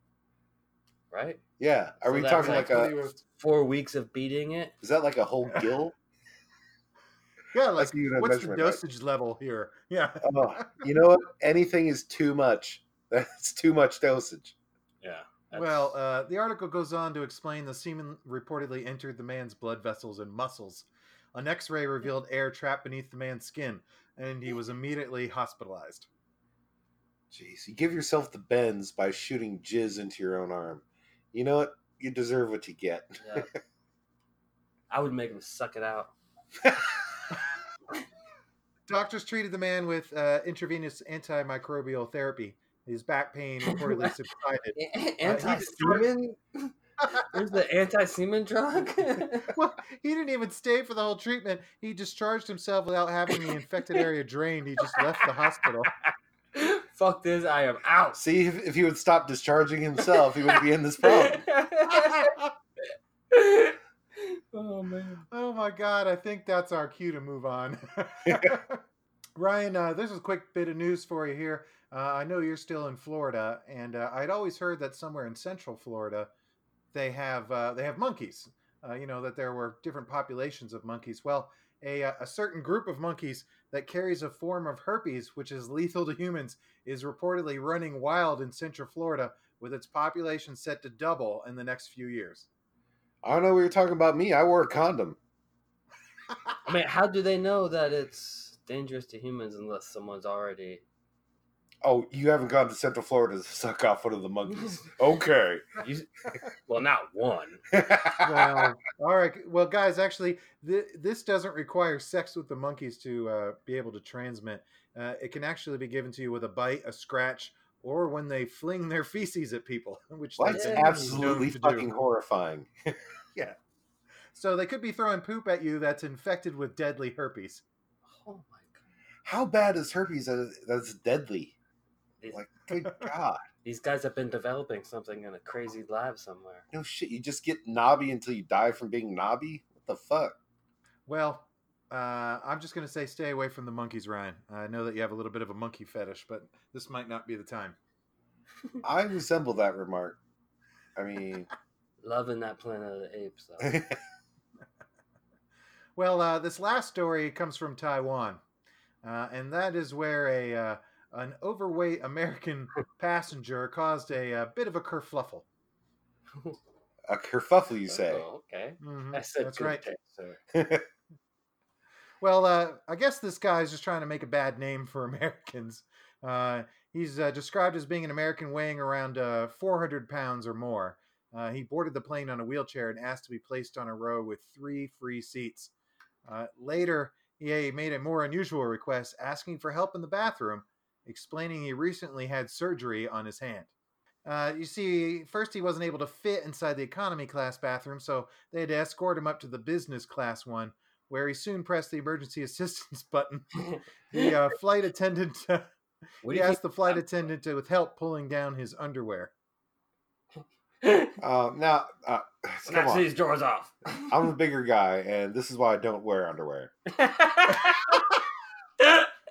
right? Yeah. Are So we that's talking like like I believe a? it was- Four weeks of beating it. Is that like a whole gill? yeah, like That's even a what's the measurement, right? dosage level here? Yeah. Oh, you know what? Anything is too much. That's too much dosage. Yeah. Well, uh, the article goes on to explain the semen reportedly entered the man's blood vessels and muscles. An x ray revealed air trapped beneath the man's skin, and he was immediately hospitalized. Jeez, you give yourself the bends by shooting jizz into your own arm. You know what? You deserve what you get. yeah. I would make him suck it out. Doctors treated the man with uh, intravenous antimicrobial therapy. His back pain reportedly subsided. Anti semen? There's the anti semen drug? Well, he didn't even stay for the whole treatment. He discharged himself without having the infected area drained. He just left the hospital. Fuck this, I am out. See, if, if he would stop discharging himself, he wouldn't be in this problem. oh man. Oh my God, I think that's our cue to move on. Ryan, uh, this is a quick bit of news for you here. Uh, I know you're still in Florida, and uh, I'd always heard that somewhere in Central Florida, they have uh, they have monkeys. Uh, you know that there were different populations of monkeys. Well, a uh, a certain group of monkeys that carries a form of herpes, which is lethal to humans, is reportedly running wild in Central Florida, with its population set to double in the next few years. I don't know what you're talking about me. I wore a condom. I mean, how do they know that it's dangerous to humans unless someone's already Oh, you haven't gone to Central Florida to suck off one of the monkeys. Okay. You- well not one. well, all right. Well, guys, actually, th- this doesn't require sex with the monkeys to uh, be able to transmit. Uh, it can actually be given to you with a bite, a scratch, or when they fling their feces at people, which Well, they that's Yeah. seem to be absolutely known to do. fucking horrifying. So they could be throwing poop at you that's infected with deadly herpes. Oh my god. How bad is herpes that- that's deadly? These, Like, good God. these guys have been developing something in a crazy lab somewhere. No shit. You just get knobby until you die from being knobby? What the fuck? Well, uh, I'm just going to say stay away from the monkeys, Ryan. I know that you have a little bit of a monkey fetish, but this might not be the time. I resemble that remark. I mean, Loving that Planet of the Apes though. Well, uh, this last story comes from Taiwan, uh, and that is where a uh, an overweight American passenger caused a, uh bit of a kerfluffle. a kerfuffle, you say. Oh, okay. Mhm, I said That's good right. day, sir. Well, uh, I guess this guy's just trying to make a bad name for Americans. Uh, he's uh, described as being an American weighing around uh, 400 pounds or more. Uh, he boarded the plane on a wheelchair and asked to be placed on a row with three free seats. Uh, later, he made a more unusual request, asking for help in the bathroom, explaining he recently had surgery on his hand. Uh, you see, first he wasn't able to fit inside the economy class bathroom, so they had to escort him up to the business class one, where he soon pressed the emergency assistance button. The uh, flight attendant, uh, What he do you asked the flight I'm- attendant to, with help pulling down his underwear. think? Uh, now, uh, come Snatch on. these drawers off. I'm a bigger guy, and this is why I don't wear underwear.